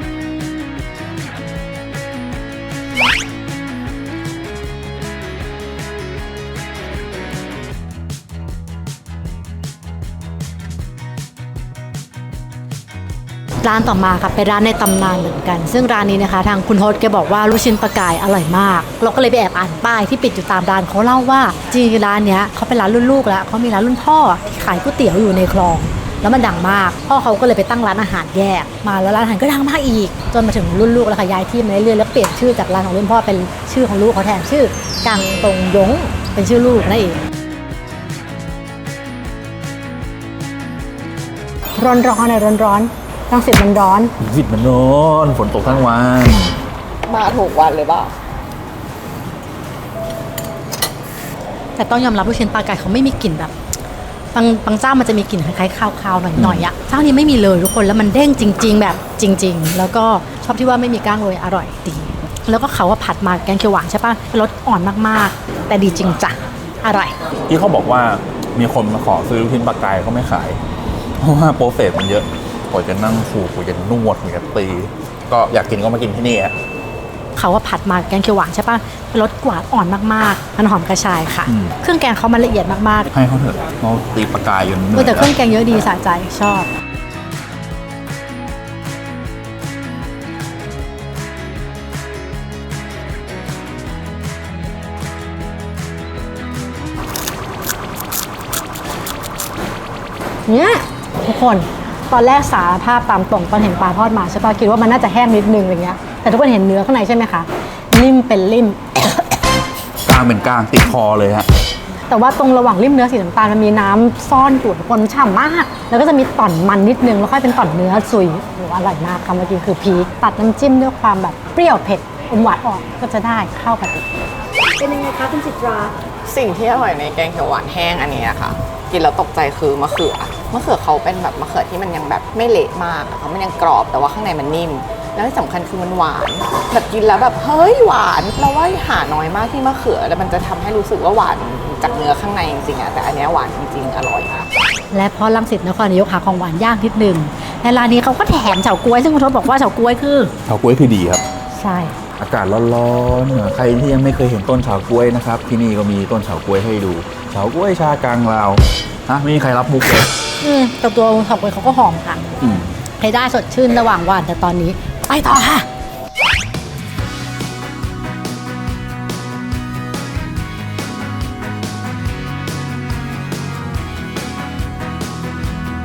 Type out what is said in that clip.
านต่อมาค่ะเป็นร้านในตำนานเหมือนกัน ซึ่งร้านนี้นะคะ ทางคุณโฮสแกบอกว่าลูกชิ้นปลากายอร่อยมาก เราก็เลยไปแอบอ่านป้ายที่ปิดอยู่ตามร้านเขาเล่าว่าจริงๆร้านเนี้ยเขาเป็นร้านรุ่นลูกแล้วเขามีร้านรุ่นพ่อที่ขายก๋วยเตี๋ยวอยู่ในคลองแล้วมันดังมาก พ่อเขาก็เลยไปตั้งร้านอาหารแยก มาแล้วร้านอาหารก็ดังมากอีก จนมาถึงรุ่นลูกแล้วค่ะย้ายที่มาเรื่อยๆแล้วเปลี่ยนชื่อจากร้านของรุ่นพ่อเป็นชื่อของลูกเขาแทนชื่อกังตงยงเป็นชื่อลูกนั่นเองร้อนร้อนๆเลยร้อนร้อนๆ ตั้งสิบมันร้อน วิดมันนอนฝนตกทั้งวันมาถูกวันเลยเปล่าแต่ต้องยอมรับลูกชิ้นปลาไก่เขาไม่มีกลิ่นแบบบางบางเจ้ามันจะมีกลิ่นคล้ายๆคาวๆหน่อยๆอะเจ้านี้ไม่มีเลยทุกคนแล้วมันเด้งจริง ๆ แบบจริง ๆ แล้วก็ชอบที่ว่าไม่มีก้างเลยอร่อยดี แล้วก็เขาว่าผัดมาแกงเขียวหวานใช่ปะรสอ่อนมากๆ แต่ดีจริงจ้ะอร่อย ที่เขาบอกว่ามีคนมาขอซื้อลูกชิ้นปลากายเขาไม่ขาย เพราะว่าโปรเซสมันเยอะก ว่าจะนั่งขูดกว่าจะนวดกว่าจะตี ก็อยากกินก็มากินที่นี่อะ เขาว่าผัดมาแกงเขียวหวานใช่ปะรสหวานอ่อนมากๆ มันหอมกระชายค่ะเครื่องแกงเขามันละเอียดมากๆให้เขาเถอะเขาตีปลากายจนเหเอนื่ออยแต่เครื่องแกงเยอะดีสะใจชอบ เนี่ยทุกคน ตอนแรกสารภาพตามตรงตอนเห็นปลาทอดมาใช่ปะคิดว่ามันน่าจะแห้งนิดนึงอะไรเงี้ยแต่ทุกคนเห็นเนื้อข้างในใช่ไหมคะริ่มเป็นริ่ม กลางเป็นกลางติดคอเลยฮะ แต่ว่าตรงระหว่างริมเนื้อสีน้ำตาลมันมีน้ำซ่อนอยู่ทุกคนฉ่ำมาก แล้วก็จะมีต่อนมันนิดนึง แล้วค่อยเป็นต่อนเนื้อสุยโอ้โหอร่อยมากคำเมื่อกี้คือพีคตัดน้ำจิ้มด้วยความแบบเปรี้ยวเผ็ดอมหวานออกก็จะได้เข้ากันอีก เป็นยังไงคะคุณจิตรา สิ่งที่อร่อยในแกงเขียวหวานแห้งอันนี้อะค่ะกินแล้วตกใจคือมะเขือมะเขือเขาเป็นแบบมะเขือที่มันยังแบบไม่เละมากอะเขามันยังกรอบแต่ว่าข้างในมันนิ่ม แล้วที่สำคัญคือมันหวานแบบกินแล้วแบบเฮ้ยหวานเราว่าหาน้อยมากที่มะเขือแล้วมันจะทำให้รู้สึกว่าหวานจากเนื้อข้างในจริงๆอะแต่อันเนี้ยหวานจริงๆอร่อยมากและพอลังสิตนครนายกหาของหวานยากนิดนึงและร้านนี้เขาก็แถมเฉาก๊วยซึ่งคุณทศบอกว่าเฉาก๊วยคือ เฉาก๊วยคือดีครับ ใช่ อากาศร้อนๆเนี่ยใครที่ยังไม่เคยเห็นต้นเฉาก๊วยนะครับ ที่นี่ก็มีต้นเฉาก๊วยให้ดูเฉาก๊วยชากลางลาวฮะไม่มีใครรับมุกเลยอืมแต่ตัวเฉาก๊วยเขาก็หอมค่ะอืมใช้ได้สดชื่นระหว่างวันแต่ตอนนี้ไปต่อค่ะ